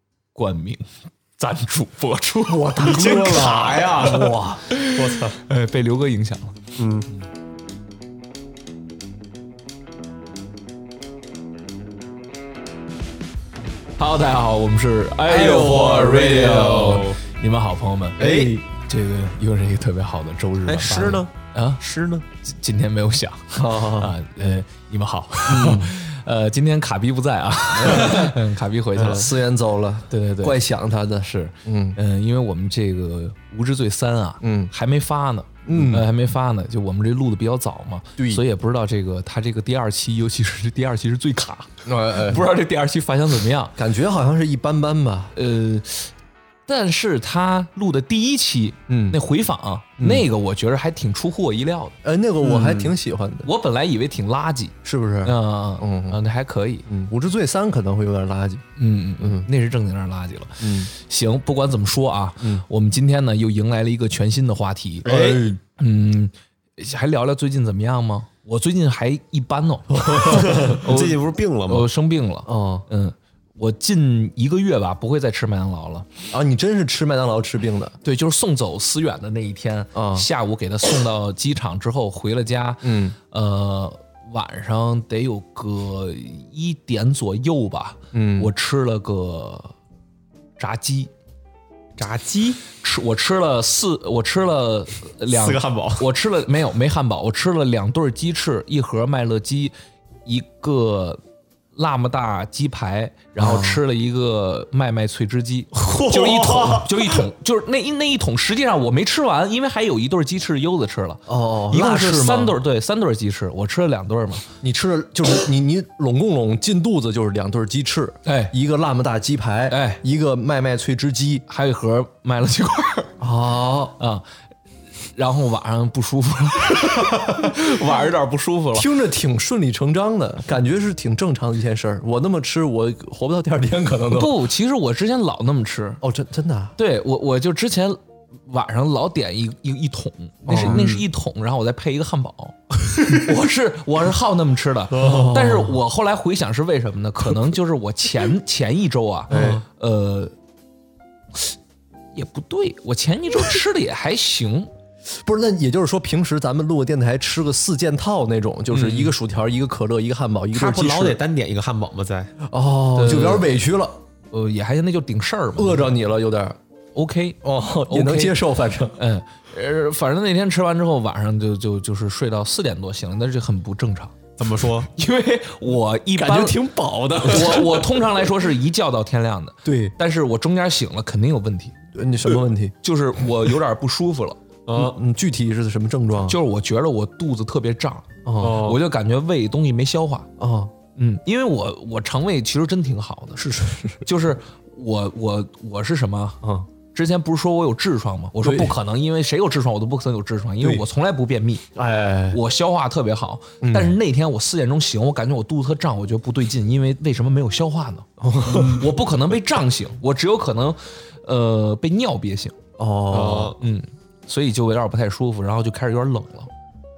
冠名赞助播出。我 大哥卡呀！哇，我操！哎，被刘哥影响了。嗯， Hello，大家好，我们是哎哎呦呦火火 Radio， Radio 你们好，朋友们。哎，这个又是一个特别好的周日晚八哎，点。诗呢？啊，诗呢？今今天没有想。啊，啊，呃，你们好， 呃，今天卡逼不在啊，嗯， 卡逼回去了， 思源走了，对对对，怪想他的。是，嗯嗯，因为我们这个《无知罪三》啊，嗯还没发呢，嗯、还没发呢，就我们这录的比较早嘛，对所以也不知道这个他这个第二期，尤其是这第二期是最卡，呃，不知道这第二期反响怎么样，感觉好像是一般般吧。呃，但是他录的第一期，嗯那回访、啊那个，我觉得还挺出乎我意料的，哎，那个我还挺喜欢的，我本来以为挺垃圾，是不是？嗯嗯嗯，那还可以，嗯，《无知罪三》可能会有点垃圾。嗯嗯嗯嗯，那是正经点儿垃圾了。嗯，行，不管怎么说啊，嗯我们今天呢又迎来了一个全新的话题。哎，嗯，还聊聊最近怎么样吗？我最近还一般哦，你最近不是病了吗？我生病了。哦嗯，我近一个月吧不会再吃麦当劳了。啊，你真是吃麦当劳吃病的。对，就是送走思远的那一天，啊下午给他送到机场之后回了家，嗯呃，晚上得有个一点左右吧，嗯我吃了个炸鸡，炸鸡，吃我吃了四，我吃了两四个汉堡我吃了没有没汉堡，我吃了两对鸡翅，一盒麦乐鸡，一个辣么大鸡排，然啊后吃了一个麦麦脆汁 鸡，就一桶，就一桶，就是那一那一桶，实际上我没吃完，因为还有一对鸡翅柚子吃了。哦，一共是辣吗三对儿，对，三对儿鸡翅，我吃了两对儿嘛。你吃了就是你你拢共拢进肚子就是两对鸡翅，哎一个辣么大鸡排，哎一个麦麦脆汁鸡。还有一盒麦乐鸡块儿哦， 啊、然后晚上不舒服了， 晚上有点不舒服了。听着挺顺理成章的感觉，是挺正常的一件事儿。我那么吃，我活不到第二天，可能都。 不，其实我之前老那么吃，哦，真真的啊、对我我就之前晚上老点一一一桶，那是、那是一桶，然后我再配一个汉堡。 我是我是好那么吃的，但是我后来回想是为什么呢？可能就是我前 前一周啊，呃，也不对，我前一周吃的也还行。不是，那也就是说，平时咱们录个电台吃个四件套那种，就是一个薯条、一个可乐、一个汉堡、一个他不鸡老得翅。单点一个汉堡吗？在哦，就有点委屈了，呃，也还行，那就顶事儿吧。饿着你了，有点。 OK，哦，也能 OK 接受，反正。嗯，呃，反正那天吃完之后，晚上就就就是睡到四点多醒了，但是就很不正常，怎么说？因为我一般感觉挺饱的，我我通常来说是一觉到天亮的，对，但是我中间醒了肯定有问题，你什么问题？就是我有点不舒服 了，嗯，嗯具体是什么症状啊？就是我觉得我肚子特别胀，哦我就感觉胃东西没消化，哦，嗯，因为我我肠胃其实真挺好的，是是是，是就是我我我是什么？嗯，之前不是说我有痔疮吗？我说对不可能，因为谁有痔疮我都不可能有痔疮，因为对我从来不便秘。哎，我消化特别好，嗯但是那天我四点钟醒，我感觉我肚子特胀，我觉得不对劲，因为为什么没有消化 呢？嗯我不可能被胀醒，我只有可能，呃，被尿憋醒，哦，哦，嗯，所以就有点不太舒服，然后就开始有点冷了，